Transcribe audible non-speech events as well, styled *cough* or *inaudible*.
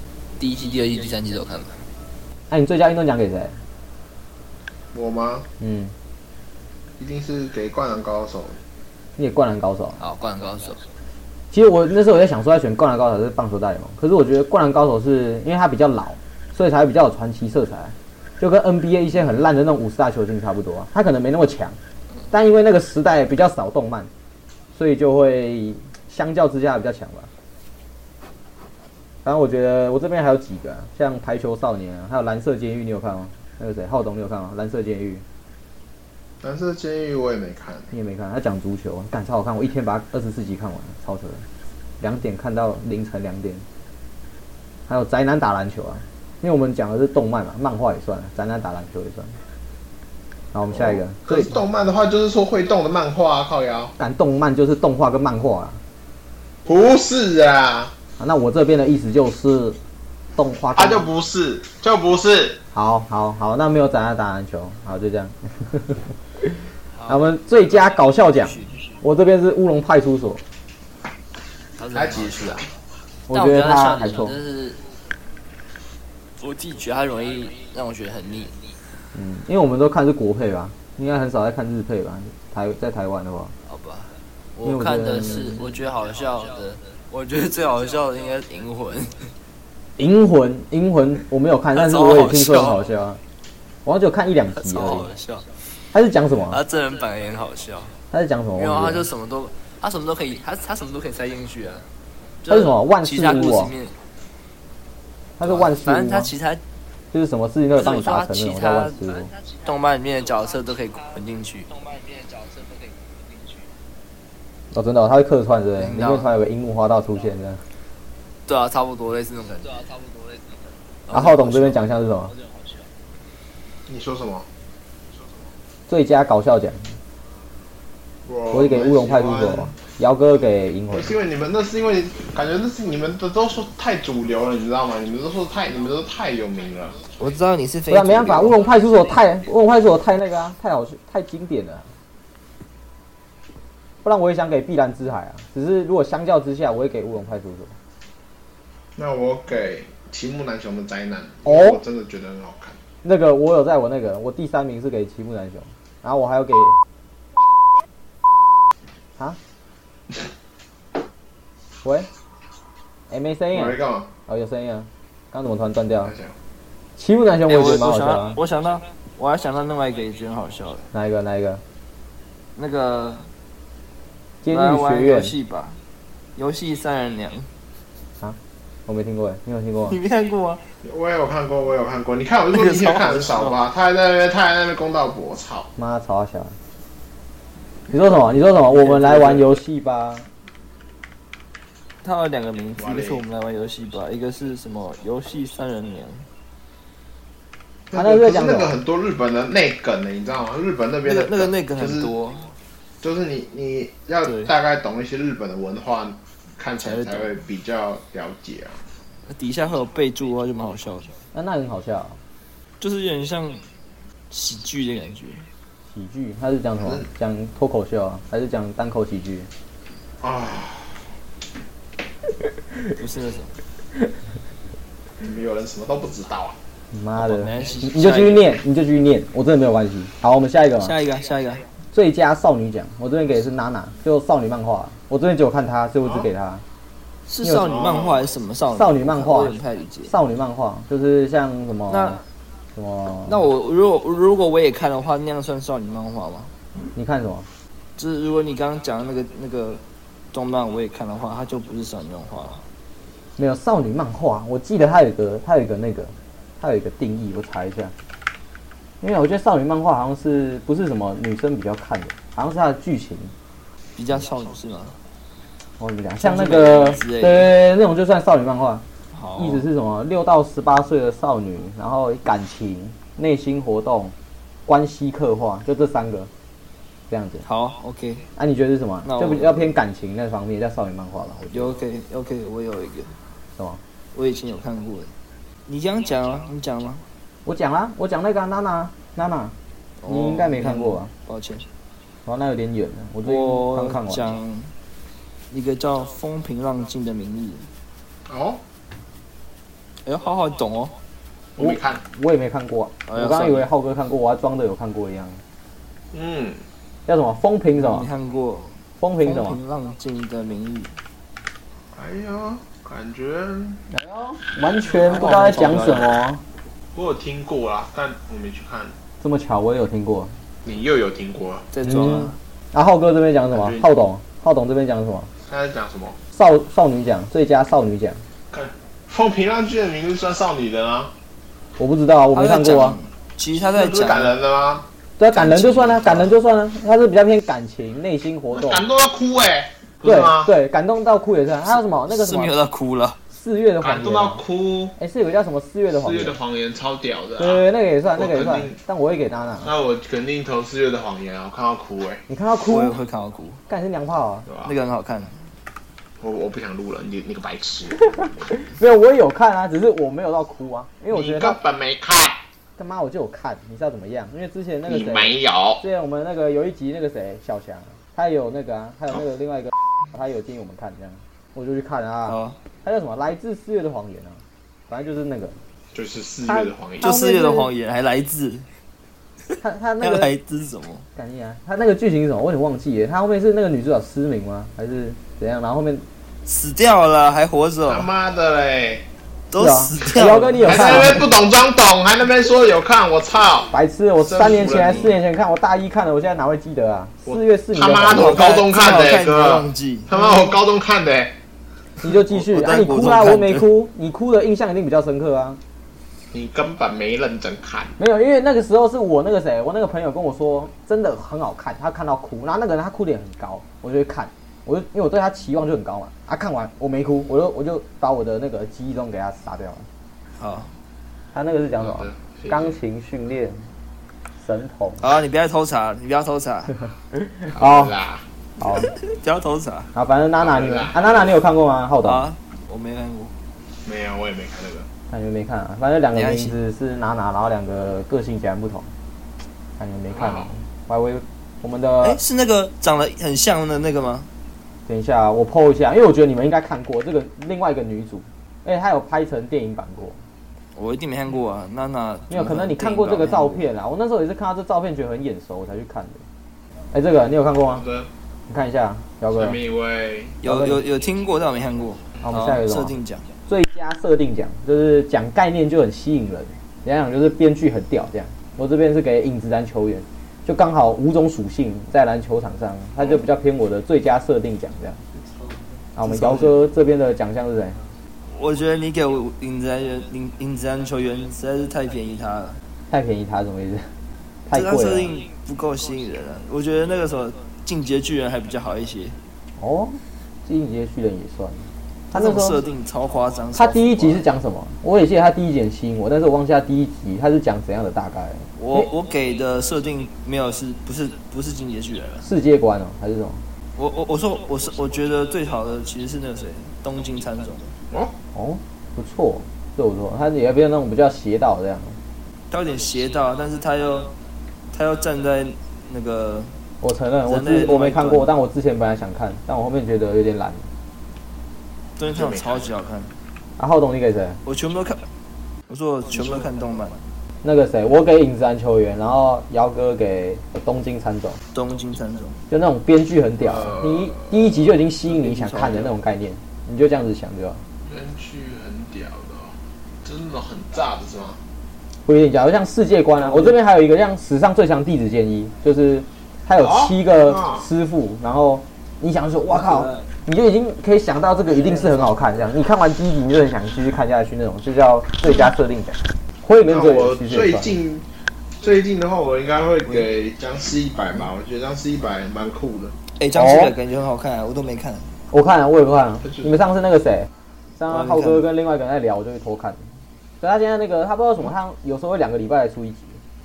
第一季、第二季、第三季都有看吧？那、哎你最佳运动奖给谁？我吗？嗯，一定是给灌篮高手。你也灌篮高手。啊好，灌篮高手，其实我那时候我在想说要选灌篮高手还是棒球大联盟，可是我觉得灌篮高手是因为它比较老，所以才会比较有传奇色彩，就跟 NBA 一些很烂的那种五十大球星差不多啊。它可能没那么强，但因为那个时代比较少动漫，所以就会相较之下比较强吧。反正我觉得我这边还有几个啊、像排球少年啊，还有蓝色监狱，你有看吗？那个谁，浩东你有看吗？蓝色监狱蓝色监狱我也没看，你也没看，他讲足球，感超好看，我一天把二十四集看完，超扯的，两点看到凌晨两点。还有宅男打篮球啊，因为我们讲的是动漫嘛，漫画也算了，宅男打篮球也算。好，我们下一个，可最是动漫的话就是说会动的漫画、啊、靠腰，敢动漫就是动画跟漫画啊。不是啊，啊那我这边的意思就是动画他跟。啊就不是，就不是。好好好，那没有宅男打篮球，好就这 *laughs* 样。好那我们最佳搞笑奖继，续继续我这边是乌龙派出所，他是他几岁啊？我但觉我得他他笑还点错真。是，我自己觉得他容易让我觉得很腻。嗯，因为我们都看是国配吧，应该很少在看日配吧。台在台湾的话，好吧，因为我我看觉得嗯的是我觉得好笑的，我觉得最好笑的应该是银魂， 《银魂》《银魂》我没有看，但是超好我也听说很笑好笑啊。我好像只有看一两集超而好已。笑，他是讲什么啊？他真人版也很好笑，他是讲什么？因为啊他忘就记了什么都他什么都可以，他他什么都可以塞进去啊。他是什么万事其他故屋事啊面，他是万事反正屋啊他吗？其他就是什么事情都有帮你不是我达说他成那种其叫他万事屋。动漫里面的角色都可以混进去。哦，真的哦，他会客串对不对？嗯里面突然有个樱木花道出现这哦样。对啊，差不多类似那种感觉。对啊，差不多类似。然后浩董这边奖项是什么？你说什么？最佳搞笑奖，我我是给乌龙派出蛮喜所欢，姚哥给银魂不。是因为你们，那是因为感觉那是你们的都说太主流了，你知道吗？你们都说太，你们都太有名了。我知道你是非不然没办法，乌龙派出所太乌龙派出所太那个啊，太好太经典了啊。不然我也想给碧蓝之海啊，只是如果相较之下，我会给乌龙派出所。那我给齐木楠雄的灾难，哦因为我真的觉得很好看。那个我有在我那个，我第三名是给齐木楠雄，然后我还有给啊， *laughs* 喂，哎、没声音我啊在，干嘛？哦有声音啊，刚怎么突然断掉我啊在？想齐木楠雄我哎也觉我得蛮我好想笑到啊，，我想到，我还想到另外一个也觉得很好笑的，哪一个哪一个？那个监来狱玩学游院，戏吧，游戏三人娘，我没听过哎，你有听过吗你？没看过吗？我也有看过，我也有看过。你看，我就说你以前看很少吧，他还在那边，他还在那边公道博，操！妈吵小。你说什么？你说什么？我们来玩游戏吧。它有两个名字，哇一嘞个是我们来玩游戏吧，一个是什么游戏三人娘，啊那个是在可讲是什那么个很多日本的内梗的，你知道吗？日本那那边的个那个梗那个就是很多，就是你你要对大概懂一些日本的文化，看起来才才会会比较了解啊。底下会有备注啊，就蛮好笑的，那、那很好笑、就是有点像喜剧的感觉。喜剧，他是讲什么嗯？讲脱口秀啊，还是讲单口喜剧？啊，不是那种，你们有人什么都不知道啊？妈的好哦没关，系你你就继续念，你就继续念，我真的没有关系。好，我们下一个嘛。下一个，啊下一个，最佳少女奖，我这边给的是娜娜，就少女漫画。我这边只有看她，所以我啊只给她。是你有少女漫画还是什么少女？少女漫画我有点不太理解。少女漫画就是像什么那什么？那我如果如果我也看的话，那样算少女漫画吗？你看什么？就是如果你刚刚讲的那个那个动漫我也看的话，它就不是少女漫画了。没有少女漫画，我记得它有一个，它有一个那个，它有一个定义，我查一下。因为我觉得少女漫画好像是不是什么女生比较看的，好像是它的剧情。比较少女是吗？我怎么讲？像那像是美个人之类的对哦对对那种就算少女漫画，好，意思是什么？六到十八岁的少女，然后感情、内心活动、关系刻画，就这三个这样子。好，OK，啊，你觉得是什么？那我就比较偏感情那方面，叫少女漫画吧？我觉得有 OK OK，我有一个，是吗？我以前有看过的。你刚刚讲啊，你讲了吗？我讲啦，我讲那个啊娜娜娜娜，你应该没看过吧？抱歉，哦，那有点远了，我啊最近刚看我完。讲一个叫《风平浪静的名义哦，》，哎呦，好好懂哦。我没看。我也没看过啊、哎呀我刚刚算以了为浩哥看过，我还装的有看过一样。嗯，叫什么？风平什没么？看过风《平什嗯风么？平浪静的名义》，哎呦，感觉完全不知道在讲什么。啊我有听过啦，但我没去看。这么巧，我也有听过。你又有听过？在装嗯啊。啊，浩哥这边讲什么嗯对？浩董，浩董这边讲什么？他在讲什么？少少女奖，最佳少女奖。风平浪静的名字算少女的吗？我不知道啊，我没看过啊。其实他在不是感讲，人的吗？对啊，感人就算了，感人就算了。他是比较偏感情、内心活动。感动到哭哎，不是对吗？对，感动到哭也是啊。还有什么那个什是么没有到哭了。四月的谎感动言到啊？哭。哎，是有个叫什么四月的谎四月言的？谎言超屌的、对啊，对对，那个也算，那个也我算肯定。但我会给娜娜。那我肯定投四月的谎言啊，我看到哭哎、你看他哭我，也会看到哭，干你是娘炮啊！对吧？那个很好看。我我不想录了，你你个白痴，没有，我也有看啊，只是我没有到哭啊，因为 *laughs* 我你觉得根他本没看，他妈我就有看，你知道怎么样？因为之前那个你谁，没有，之前我们那个有一集那个谁小强，他有那个啊，还有那个另外一个，他有建议我们看这样，我就去看啊。好，他叫什么？来自四月的谎言啊，反正就是那个就是四月的谎言他就。四月的谎言还来自，他他那要个来自什么？感应啊，他那个剧情是什么？我有点忘记耶。他后面是那个女主角失明吗？还是怎样？然后后面死掉了还活他着，妈的嘞！都是啊死掉了。姚哥你有 *laughs* 还在那边不懂装懂，还在那边说有看，我操！白痴，我三年前还征服了你四年前看，我大一看的，我现在哪会记得啊？我四月四你他妈的好看我高中看的这么好看你哥会忘记。他妈我高中看的、 *laughs* 你就继续我我啊！在你国哭中啦，看的我没哭，你哭的印象一定比较深刻啊。你根本没认真看。没有，因为那个时候是我那个谁，我那个朋友跟我说，真的很好看，他看到哭，然后那个人他哭点很高，我就去看，我就因为我对他期望就很高嘛，啊，看完我没哭，我就我就把我的那个记忆中给他杀掉了。好，他那个是讲什好么的？谢谢钢琴训练，神童。好，你不要偷查，你不要 *laughs* 偷查，好好啦，好，不要偷查。好，反正娜娜你们好啦啊，娜娜你有看过吗？浩导，啊，我没看过。没有，我也没看那个。感觉没看啊。反正两个没名关系字是娜娜，然后两个个性截然不同，感觉没看啊好。我还以为我们哎、的是那个长得很像的那个吗？等一下，我 PO 一下，因为我觉得你们应该看过这个另外一个女主，而且她有拍成电影版过。我一定没看过啊。娜娜，没有，可能你看过这个照。片啊啦。我那时候也是看到这照片，觉得很眼熟，我才去看的。哎、这个你有看过好吗？的，你看一下，姚哥下。面一位，有有有听过，但我没看过。好，我们下一个是什设么定奖。最佳设定奖，就是讲概念就很吸引人，人家讲就是编剧很屌这样。我这边是给影子篮球员，就刚好五种属性在篮球场上，他就比较偏我的最佳设定奖这样。啊，我们姚哥这边的奖项是谁？我觉得你给我影子篮员、影影子篮球员实在是太便宜他了，太便宜他什么意思？太这个贵设了。定不够吸引人了。我觉得那个什么进阶巨人还比较好一些，哦，进阶巨人也算。他他那这时种候设定超夸张。他第一集超是浮夸，讲什么？我也记得他第一集很吸引我，但是我忘记他第一集他是讲怎样的大概我我给的设定没有是不是不是进阶巨人了？世界观哦，还是什么？我我我说我是我觉得最好的其实是那个谁东京参种，哦，哦，不错，这不错。他也变那种比较邪道这样。他有点邪道，但是他又他又站在那个我承认，我人类之的我没看另外过，一端但我之前本来想看，但我后面觉得有点懒。东京参种超级好看，啊，浩东你给谁？我全部都看，我说我全部都看动漫，那个谁，我给影子篮球员，然后姚哥给东京参种，东京参种。就那种编剧很屌，呃你一第一集就已经吸引你想看的那种概念，你就这样子想对吧？编剧很屌的、哦，真的很炸的是吗？不一定。假如像世界观啊，我这边还有一个像史上最强弟子建议，就是他有七个师傅，然后你想说，哇嗯靠，你就已经可以想到这个一定是很好看，这样你看完第一集你就很想继续看下去那种，就叫最佳设定奖。火影忍那者我也其实也最算近最近的话，我应该会给僵尸一百吧，我觉得僵尸一百蛮酷的。哎，僵尸的感觉很好看啊，我都没看。我看了，我也不看了就是。你们上次那个谁，上次浩我还没哥看跟另外一个人在聊，我就去偷看。所以他现在那个，他不知道为什么，他有时候会两个礼拜才出一集。